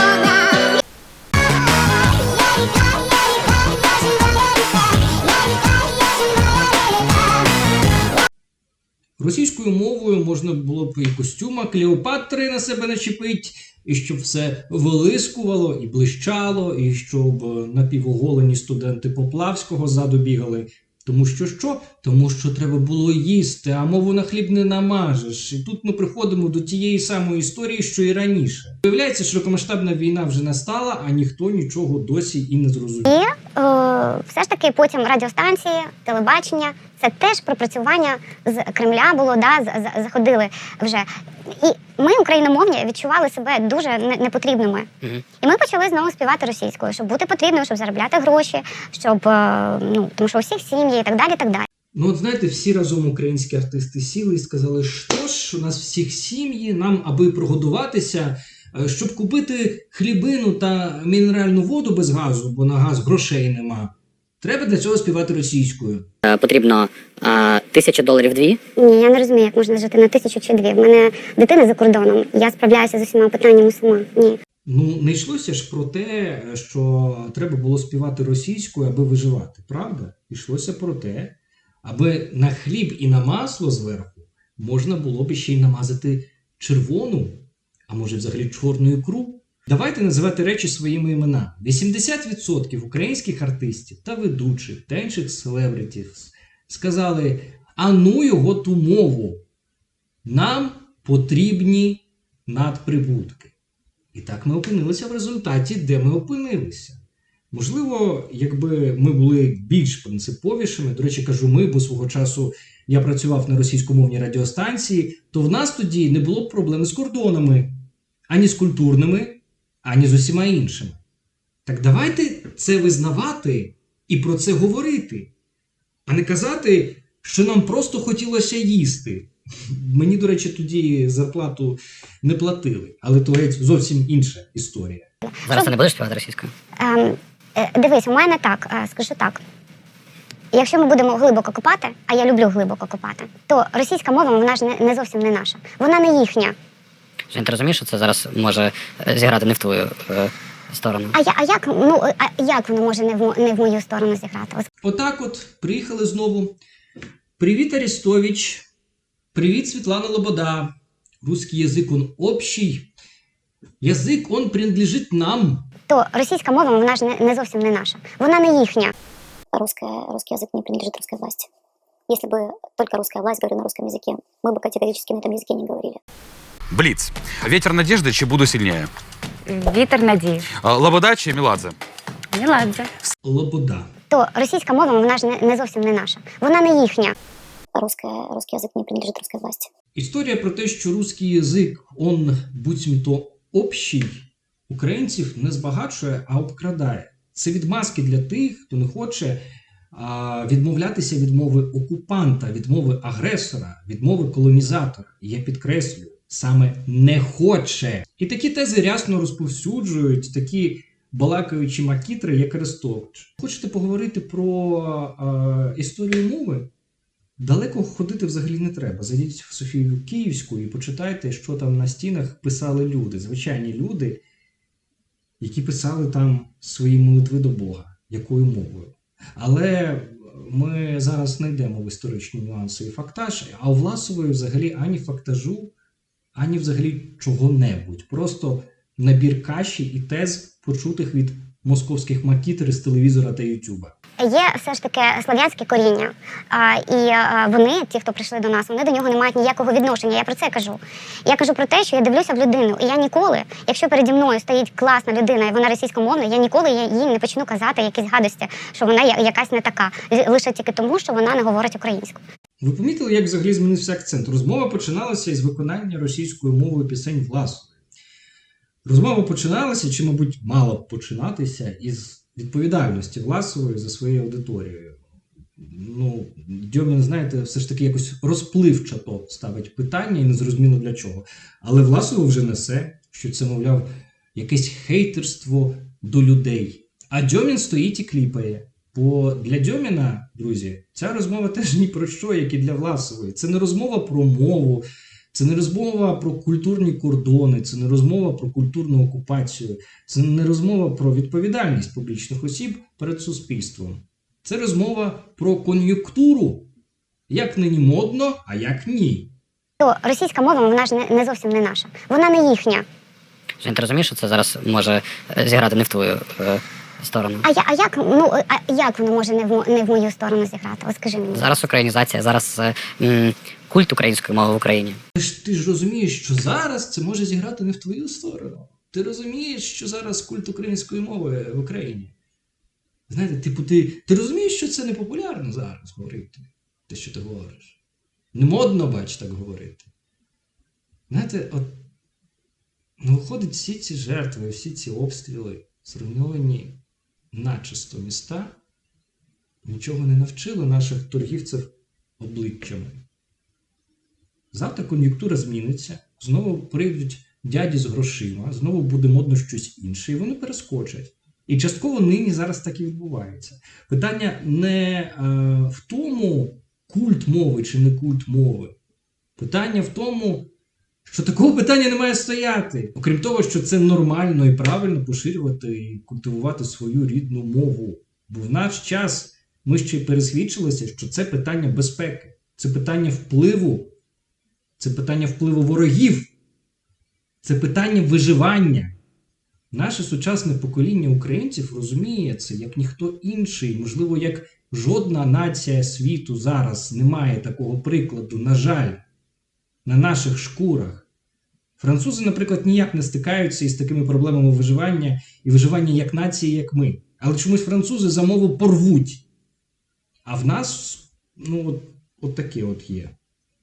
Російською мовою можна було б і костюма Клеопатри на себе начепить, і щоб все вилискувало і блищало, і щоб е, напівоголені студенти Поплавського ззаду бігали. Тому що що? Тому що треба було їсти, а мову на хліб не намажеш. І тут ми приходимо до тієї самої історії, що і раніше. Виявляється, широкомасштабна війна вже настала, а ніхто нічого досі і не зрозумів. Е, все ж таки потім радіостанції, телебачення це теж пропрацювання з Кремля було, да, заходили вже. І ми, україномовні, відчували себе дуже не- непотрібними. І ми почали знову співати російською, щоб бути потрібною, щоб заробляти гроші, щоб е, ну тому що у всіх сім'ї і так далі. і так далі. Ну, от знаєте, всі разом українські артисти сіли і сказали, що ж, у нас всіх сім'ї, нам, аби прогодуватися, щоб купити хлібину та мінеральну воду без газу, бо на газ грошей нема. Треба для цього співати російською. Е, потрібно е, тисяча доларів дві. Ні, я не розумію, як можна жити на тисячу чи дві. В мене дитина за кордоном. Я справляюся з усіма питаннями сама. Ні. Ну, не йшлося ж про те, що треба було співати російською, аби виживати, правда? Йшлося про те, аби на хліб і на масло зверху можна було б ще й намазати червону, а може взагалі чорну ікру. Давайте називати речі своїми іменами. 80% українських артистів та ведучих та інших селебритів сказали: а ну його ту мову. Нам потрібні надприбутки. І так ми опинилися в результаті, де ми опинилися. Можливо, якби ми були більш принциповішими, до речі, кажу ми, бо свого часу я працював на російськомовній радіостанції, то в нас тоді не було б проблем з кордонами, ані з культурними, ані з усіма іншими. Так давайте це визнавати і про це говорити, а не казати, що нам просто хотілося їсти. Мені, до речі, тоді зарплату не платили, але то геть зовсім інша історія. Зараз ти не будеш співати російською? Ем, дивись, у мене так, е, скажу так. Якщо ми будемо глибоко копати, а я люблю глибоко копати, то російська мова вона ж не, не зовсім не наша. Вона не їхня. Жень, ти розумієш, що це зараз може е, зіграти не в твою е, сторону? А, я, а як ну а як воно може не в, не в мою сторону зіграти? Ось Отак от приїхали знову. Привіт, Арестович. Привіт, Світлана Лобода. Русский язик он общий. Язик он принадлежит нам то російська мова вона ж не, не зовсім не наша. Вона не їхня. Русская, русский язык не принадлежит русской власти. Если бы только русская власть говорила на русском языке, мы бы категорически на этом языке не говорили. Бліц. Вітер надежди чи буду сильнее? Вітер надії. А, Лобода чи Меладзе? Меладзе. Лобода. То російська мова вона ж не, не зовсім не наша. Вона не їхня. Русская, русский язык не принадлежит русской власти. Історія про те, що русський язик, он буцімто общий, українців не збагачує, а обкрадає. Це відмазки для тих, хто не хоче а, відмовлятися від мови окупанта, від мови агресора, від мови колонізатора. Я підкреслюю, саме не хоче. І такі тези рясно розповсюджують такі балакаючі макітри, як Арестович. Хочете поговорити про а, історію мови? Далеко ходити взагалі не треба. Зайдіть в Софію Київську і почитайте, що там на стінах писали люди, звичайні люди, які писали там свої молитви до Бога, якою мовою. Але ми зараз не йдемо в історичні нюанси і фактаж, а у Власової взагалі ані фактажу, ані взагалі чого-небудь. Просто набір каші і тез, почутих від московських макітер з телевізора та Ютуба. Є все ж таки слов'янське коріння. А, і вони, ті, хто прийшли до нас, вони до нього не мають ніякого відношення. Я про це кажу. Я кажу про те, що я дивлюся в людину, і я ніколи, якщо переді мною стоїть класна людина, і вона російськомовна, я ніколи їй не почну казати якісь гадості, що вона якась не така, лише тільки тому, що вона не говорить українською. Ви помітили, як взагалі змінився акцент? Розмова починалася із виконання російською мовою пісень Власової. Розмова починалася, чи, мабуть, мала б починатися із відповідальності Власової за своєю аудиторією. Ну, Дьомін, знаєте, все ж таки якось розпливчато ставить питання і незрозуміло для чого. Але Власова вже несе, що це, мовляв, якесь хейтерство до людей. А Дьомін стоїть і кліпає. Бо для Дьоміна, друзі, ця розмова теж ні про що, як і для Власової. Це не розмова про мову, це не розмова про культурні кордони, це не розмова про культурну окупацію, це не розмова про відповідальність публічних осіб перед суспільством. Це розмова про кон'юнктуру. Як нині модно, а як ні. То російська мова вона ж не, не зовсім не наша. Вона не їхня. Жень, ти розумієш, що це зараз може е, зіграти не в твою е, сторону? А я а як ну а як воно може не в не в мою сторону зіграти? От скажи мені. Зараз українізація, зараз е, м, культ української мови в Україні. Ти ж, ти ж розумієш, що зараз це може зіграти не в твою сторону. Ти розумієш, що зараз культ української мови в Україні. Знаєте, типу, ти, ти розумієш, що це не популярно зараз говорити, те, що ти говориш. Не модно, бач, так говорити. Знаєте, от ну, виходить, всі ці жертви, всі ці обстріли, зруйновані начисто міста, нічого не навчили наших торгівців обличчями. Завтра кон'юнктура зміниться, знову прийдуть дяді з грошима, знову буде модно щось інше, і вони перескочать. І частково нині зараз так і відбувається. Питання не е, в тому, культ мови чи не культ мови. Питання в тому, що такого питання не має стояти. Окрім того, що це нормально і правильно поширювати і культивувати свою рідну мову. Бо в наш час ми ще й пересвідчилися, що це питання безпеки, це питання впливу, це питання впливу ворогів, це питання виживання. Наше сучасне покоління українців розуміє це як ніхто інший, можливо, як жодна нація світу зараз не має такого прикладу, на жаль, на наших шкурах. Французи, наприклад, ніяк не стикаються із такими проблемами виживання і виживання як нації, як ми. Але чомусь французи за мову порвуть. А в нас, ну, от, от таке от є.